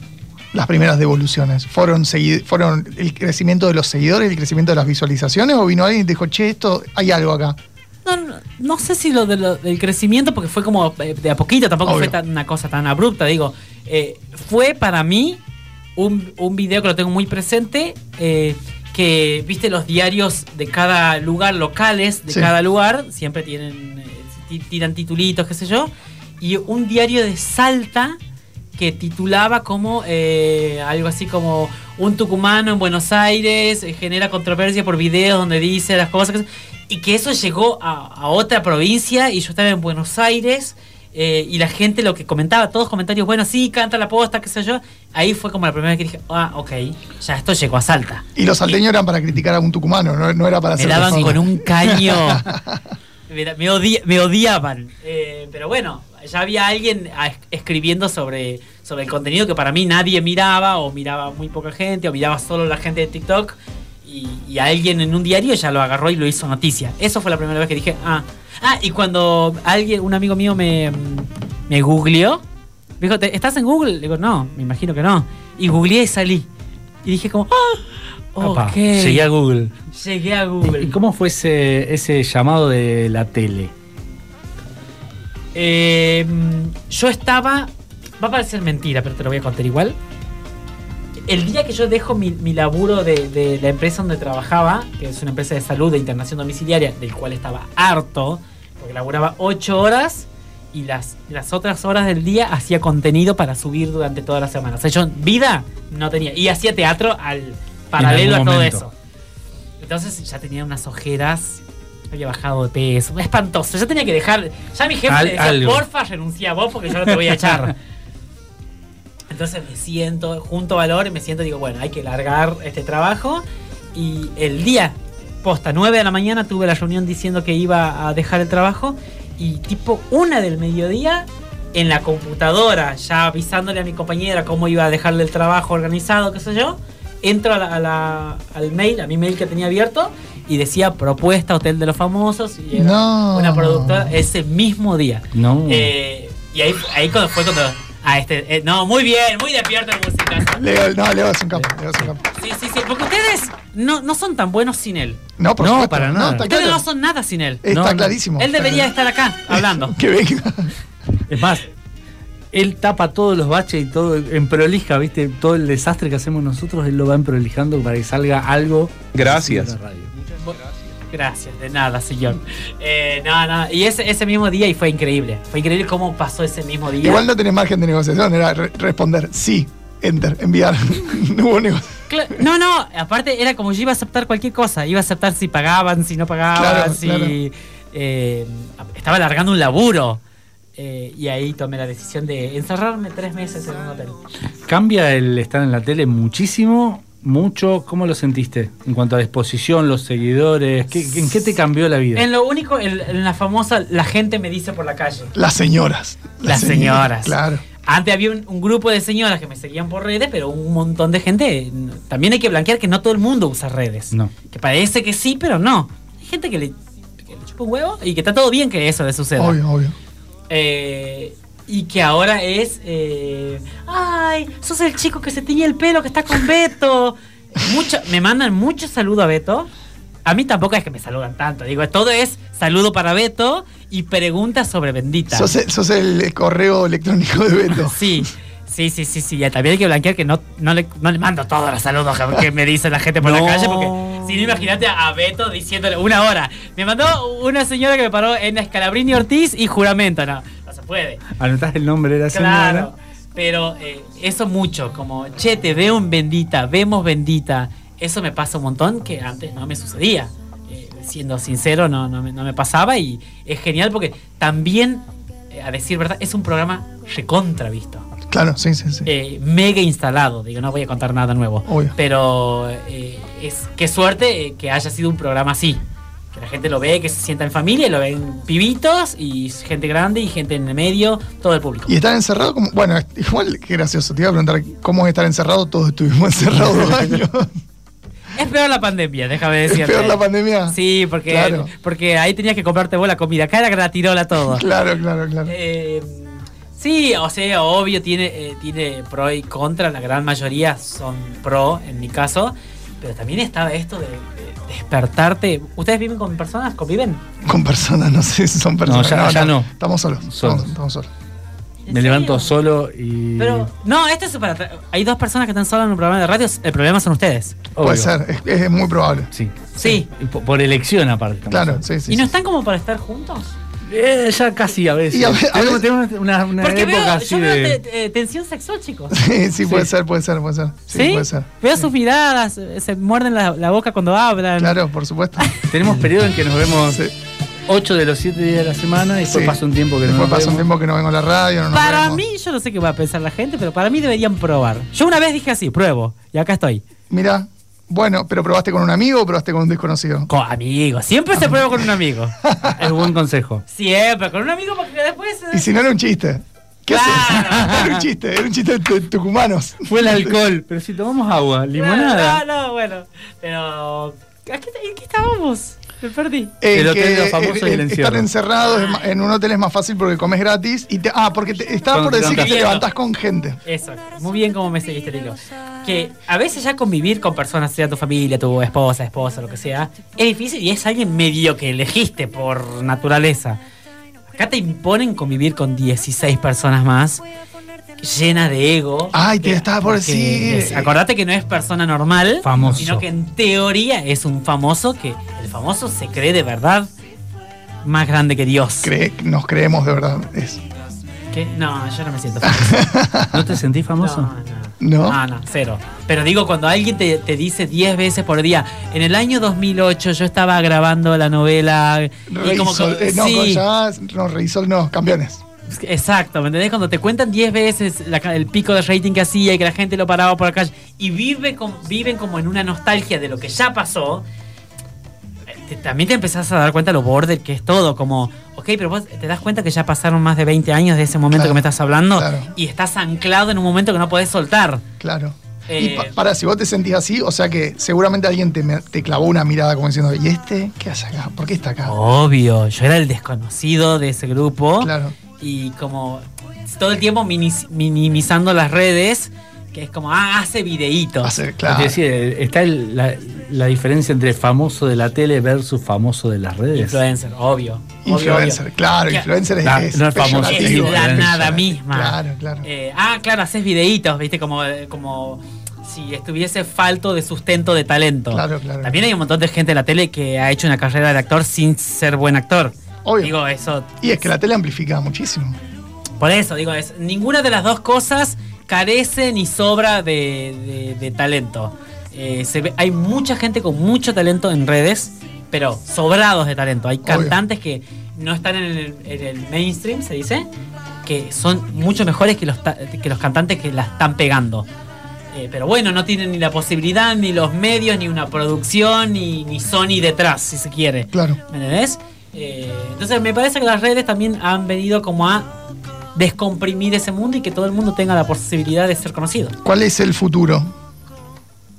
Las primeras devoluciones. ¿Fueron, segui- ¿Fueron el crecimiento de los seguidores, el crecimiento de las visualizaciones? ¿O vino alguien y te dijo, che, esto, hay algo acá? No, no, no sé si lo, de lo- del crecimiento, porque fue como eh, de a poquito, tampoco Obvio. fue tan- una cosa tan abrupta, digo. Eh, fue para mí un, un video que lo tengo muy presente, eh, que viste los diarios de cada lugar, locales de Sí. cada lugar, siempre tienen, eh, ti- tiran titulitos, qué sé yo, y un diario de Salta que titulaba como eh, algo así como un tucumano en Buenos Aires eh, genera controversia por videos donde dice las cosas que- y que eso llegó a, a otra provincia y yo estaba en Buenos Aires eh, y la gente lo que comentaba, todos comentarios, bueno, sí, canta la posta, qué sé yo, ahí fue como la primera vez que dije, ah, ok, ya esto llegó a Salta. Y los salteños eran para criticar a un tucumano, no, no era para Me hacer daban persona. con un caño. Me, me odi- me odiaban. Eh, pero bueno, ya había alguien a- escribiendo sobre, sobre el contenido que para mí nadie miraba, o miraba muy poca gente, o miraba solo la gente de TikTok. Y, y alguien en un diario ya lo agarró y lo hizo noticia. Eso fue la primera vez que dije, ah. Ah, y cuando alguien, un amigo mío me, me googleó, me dijo, "¿Te- ¿estás en Google? Le digo, no, me imagino que no. Y googleé y salí. Y dije como, ah, Papá, ok. Llegué a Google. Llegué a ¿Y Google. cómo fue ese, ese llamado de la tele? Eh, yo estaba. Va a parecer mentira, pero te lo voy a contar igual. El día que yo dejo mi, mi laburo de, de la empresa donde trabajaba, que es una empresa de salud de internación domiciliaria, del cual estaba harto, porque laburaba 8 horas y las, las otras horas del día hacía contenido para subir durante toda la semana. O sea, yo vida no tenía. Y hacía teatro al paralelo a algún todo momento. eso. Entonces ya tenía unas ojeras, había bajado de peso, espantoso. Yo tenía que dejar. Ya mi jefe Al- le decía, algo. porfa, renuncia a vos porque yo no te voy a echar. Entonces me siento, junto valor, y me siento y digo, bueno, hay que largar este trabajo. Y el día, posta, 9 de la mañana, tuve la reunión diciendo que iba a dejar el trabajo. Y tipo una del mediodía, en la computadora, ya avisándole a mi compañera cómo iba a dejarle el trabajo organizado, qué sé yo, entro a la- a la- al mail, a mi mail que tenía abierto, y decía propuesta Hotel de los Famosos. Y era No. Mm. una productora ese mismo día. No. Eh, y ahí, ahí cuando fue cuando. Ah, este. eh, no, muy bien, muy despierto el musicazo. Leo, no, Leo es un capo. Leo es un capo. Sí, sí, sí. Porque ustedes no, no son tan buenos sin él. No, por No, supuesto. para nada. No, está Ustedes claro. no son nada sin él. Está No, no. clarísimo. Él debería estar acá hablando. Que venga. Es más, él tapa todos los baches y todo en prolija, ¿viste? Todo el desastre que hacemos nosotros, él lo va emprolijando para que salga algo. Gracias. de la radio. Gracias, de nada, señor. Eh, no, no. Y ese, ese mismo día y fue increíble. Fue increíble cómo pasó ese mismo día. Igual no tenés margen de negociación, era re- responder sí, enter, enviar. no hubo negocio. Cla- No, no, aparte era como yo iba a aceptar cualquier cosa. Iba a aceptar si pagaban, si no pagaban, Claro, si. claro. eh, estaba alargando un laburo. eh, y ahí tomé la decisión de encerrarme tres meses en un hotel. ¿Cambia el estar en la tele muchísimo? ¿Mucho? ¿Cómo lo sentiste? En cuanto a exposición, los seguidores, ¿qué- ¿en qué te cambió la vida? En lo único, en, en la famosa, la gente me dice por la calle. Las señoras. Las señoras. Claro. Antes había un, un grupo de señoras que me seguían por redes, pero un montón de gente. También hay que blanquear que no todo el mundo usa redes. No. Que parece que sí, pero no. Hay gente que le, que le chupa un huevo y que está todo bien que eso le suceda. Obvio, obvio. Eh, y que ahora es. eh, ¡Ay! Sos el chico que se tiñe el pelo, que está con Beto. Mucho- me mandan mucho saludo a Beto. A mí tampoco es que me saludan tanto. Digo, todo es saludo para Beto y preguntas sobre Bendita. Sos el, sos el correo electrónico de Beto. Sí, sí, sí, sí, sí. Ya, también hay que blanquear que no, no, le, no le mando todos los saludos que, que me dice la gente por No. la calle, porque si no, imagínate a Beto diciéndole una hora. Me mandó una señora que me paró en Escalabrini Ortiz y juramento. No, no se puede. Anotás el nombre de la señora. Claro. Pero eh, eso mucho, como, che, te veo en bendita, vemos bendita. Eso me pasa un montón que antes no me sucedía. Eh, siendo sincero, no, no, me, no me pasaba y es genial porque también, eh, a decir verdad, es un programa recontravisto. Claro, sí, sí, sí. Eh, mega instalado, digo, no voy a contar nada nuevo. Obvio. Pero eh, es qué suerte eh, que haya sido un programa así. Que la gente lo ve, que se sienta en familia, lo ven pibitos y gente grande y gente en el medio, todo el público. Y estar encerrado como. Bueno, igual qué gracioso. Te iba a preguntar cómo es estar encerrado. Todos estuvimos encerrados dos años. Es peor la pandemia, déjame es decirte. peor la pandemia. Sí, porque, Claro. porque ahí tenías que comprarte vos la comida. Acá era gratirola todo. Claro, claro, claro. Eh, sí, o sea, obvio, tiene, eh, tiene pro y contra. La gran mayoría son pro, en mi caso. Pero también estaba esto de, de despertarte. ¿Ustedes viven con personas? ¿Conviven? Con personas, no sé si son personas. ya- ya no. Estamos solos. Solos. Estamos, estamos solos. ¿En Me levanto serio? solo y. Pero, no, esto es para. tra- Hay dos personas que están solas en un programa de radio. El problema son ustedes. Obvio. Puede ser, es, es muy probable. Sí. Sí. Y po- Por elección, aparte. estamos Claro, hablando. sí, sí. ¿Y no sí. están como para estar juntos? Eh, ya casi a veces. Y a ve- a Tenemos- veces- tenemos una, una Porque época veo, así yo veo de. te- eh, tensión sexual, chicos. Sí, sí, puede Sí. ser, puede ser, puede ser. Sí, ¿Sí? puede ser. Veo sus miradas, eh, se muerden la, la boca cuando hablan. Claro, por supuesto. Tenemos periodos en que nos vemos Sí. 8 de los 7 días de la semana y después Sí. pasa un tiempo que Después no nos pasa un vemos. tiempo que no vengo a la radio. No nos Para vemos. mí, yo no sé qué va a pensar la gente, pero para mí deberían probar. Yo una vez dije así, pruebo, y acá estoy. Mirá, bueno, pero probaste con un amigo o probaste con un desconocido. Con amigos, siempre se prueba con un amigo. Es buen consejo. Siempre, con un amigo porque después... eh, Y si no era un chiste. ¿Qué haces? Claro. Era un chiste, era un chiste de tucumanos. Fue el alcohol, pero si tomamos agua, limonada. No, no, bueno. Pero... ¿a qué- ¿En qué estábamos? Me perdí. En El hotel que eh, de los famosos el- y el el Estar encierro. encerrado es ma- en un hotel es más fácil porque comes gratis. Y te- ah, porque te, estaba Cuando por te decir que te levantás. levantás con gente. Eso, muy bien como me seguiste, Lilo. Que a veces ya convivir con personas, sea tu familia, tu esposa, esposa, lo que sea, es difícil y es alguien medio que elegiste por naturaleza. Acá te imponen convivir con 16 personas más, llenas de ego. Ay, te Que- estaba por que- decir. es- Acordate que no es persona normal, Famoso. sino que en teoría es un famoso que el famoso se cree de verdad más grande que Dios. Cree- nos creemos de verdad. Es- Que- No, yo no me siento famoso. ¿No te sentís famoso? No, ¿No? no. No, no, cero. Pero digo, cuando alguien te, te dice 10 veces por día, en el año 2008 yo estaba grabando la novela. Y como Reisol, que- eh, no, sí, con- ya- no, Reisol no, campeones. Exacto, ¿me entendés? Cuando te cuentan 10 veces la ca- el pico de rating que hacía y que la gente lo paraba por la calle y vive con- viven como en una nostalgia de lo que ya pasó, eh, te- también te empezás a dar cuenta lo border que es todo. Como, ok, pero vos te das cuenta que ya pasaron más de 20 años de ese momento Claro, que me estás hablando claro. y estás anclado en un momento que no podés soltar. Claro. Eh, y pa- para, si vos te sentís así, o sea que seguramente alguien te, me- te clavó una mirada como diciendo, ¿y este qué hace acá? ¿Por qué está acá? Oh. Obvio, yo era el desconocido de ese grupo Claro. y como todo el tiempo minis- minimizando las redes, que es como, ah, hace videítos. Hace- Es claro. decir, está el- la, la diferencia entre famoso de la tele versus famoso de las redes. Influencer, obvio. obvio, Influencer, obvio. claro, Que- influencer es, No, es no es famoso, peyorativo, es la peyorativo. nada misma. Claro, claro. Eh, ah, claro, haces videitos, viste, como, como si estuviese falto de sustento de talento. Claro, claro. También hay un montón de gente en la tele que ha hecho una carrera de actor sin ser buen actor. Obvio. Digo, eso y es que la tele amplifica muchísimo. Por eso, digo, es, ninguna de las dos cosas carece ni sobra de, de- de talento. Eh, se ve- hay mucha gente con mucho talento en redes, pero sobrados de talento. Hay Obvio. cantantes que no están en el, en el mainstream, se dice, que son mucho mejores que los, ta- que los cantantes que la están pegando. Eh, pero bueno, no tienen ni la posibilidad, ni los medios, ni una producción, ni, ni Sony detrás, si se quiere. Claro. ¿Me entendés? Eh, entonces me parece que las redes también han venido como a descomprimir ese mundo y que todo el mundo tenga la posibilidad de ser conocido. ¿Cuál es el futuro?